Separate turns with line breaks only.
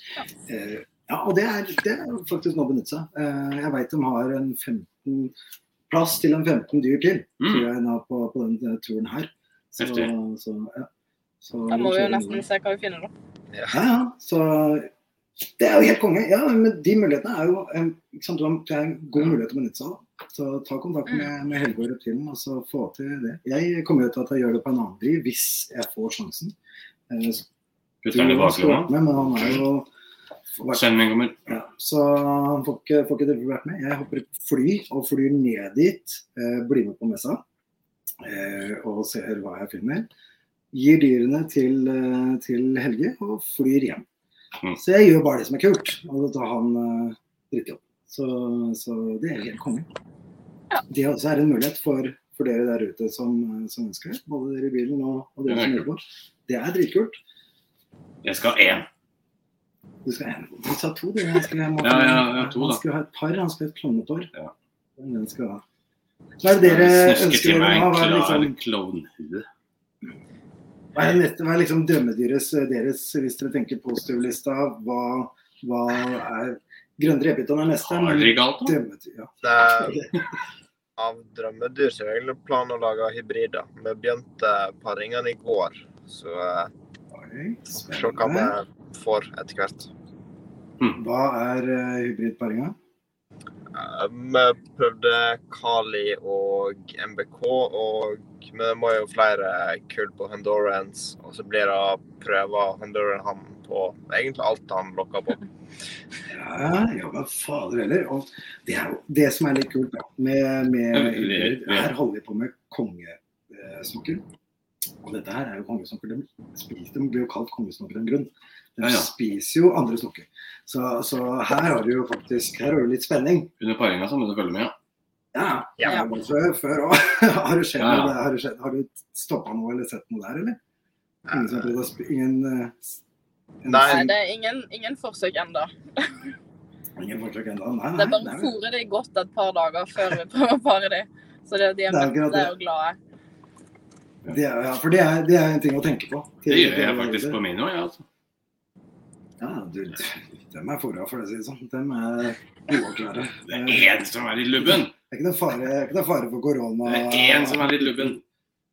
Eh, ja, og det er, det er faktisk noe å benytte seg av. Eh, jeg veit de har en 15 plass til en 15 dyr til, tror
Mm.
jeg, da, på, på den eh, turen her. Så,
Heftig.
så, ja. så
Da må vi jo
kjører
nesten se hva vi finner, da.
ja, ja. Så det er jo helt konge. Ja, men de mulighetene er jo eh, ikke sant, det er en god mulighet å benytte seg av. da. Så ta kontakt med, med Helge og Reptilen og så få til det. Jeg kommer jo til at jeg gjør det på en annen vri hvis jeg får sjansen. Eh,
Putter den i
skulle vært
baklomma.
med, men han er jo
Sending kommer.
ja, så han får ikke, får ikke det vært med. Jeg hopper i et fly og flyr ned dit. Eh, blir med på messa eh, og ser hva jeg finner. Gir dyrene til, eh, til Helge og flyr hjem.
Mm.
Så jeg gjør bare det som er kult, og da tar han eh, drittjobb. Så, så det er helt konge.
Ja.
Det også er en mulighet for, for dere der ute som, som ønsker det. Både dere i bilen og, og
Det
dere
er
som jobber. Det er dritkult.
Jeg skal ha én.
Du skal en, du sa to, du. Han skulle, må,
Ja, ja, ja, to, da.
han skulle ha et par, han skulle ha et klovnet år.
Ja.
Den skal ha. Hva er det dere
Snuske
ønsker
til
dere
meg
nå?
en
Hva er,
klar
liksom,
klovnhue.
hva er, nett- hva er liksom drømmedyret deres, hvis dere tenker positivlista? Hva, hva er Grønne repeton er neste,
Har dere ikke alt, da?
drømmedyr ja.
det er av drømmedyr så er det egentlig planen å lage hybrider. Vi begynte paringene i går, så eh,
Oi,
vi får se hva vi
Spennende.
får etter hvert.
Hva er eh, hybridparinga?
Eh, Eh, Vi prøvde Kali og MBK, og vi må jo flere kull på Hondurans. Og så blir det prøver Honduran han på egentlig alt han lokker på.
Ja, ja, men fader heller. Og det, er jo, det som er litt kult da, med, med
Det- det-
Her holder vi på med kongesnokkel. Og dette her er jo kongesnokkel. De spiser, de blir jo kalt kongesnokkel av en grunn. De
Ja, ja.
spiser jo andre snokker. Så, så her har du jo faktisk her har du litt spenning.
Under paringa så må du følge med, ja.
Ja.
Ja.
det var Før, før òg. Har det skjedd
Ja, ja.
noe der? Har, det skjedd, har du stoppa noe eller sett noe der, eller? Ingen som har prøvd å sp- Ingen, eh, s- en-
Nei.
Nei, det er ingen, ingen forsøk ennå.
ingen forsøk ennå? Nei,
Det
nei.
er
nei,
bare å
nei.
fôre de godt et par dager før vi prøver å pare de. Så det, de er,
Det er
mette
akkurat det.
og glade.
Det er, ja, for det er, det er en ting å tenke på.
Det gjør jeg faktisk på min òg, jeg. Altså.
Ja, du, dem er fora, for å si det sånn. Dem er gode og klare.
Det er én som er litt lubben!
Det er ikke noe fare, ikke noe fare for korona.
Det er én som er litt lubben!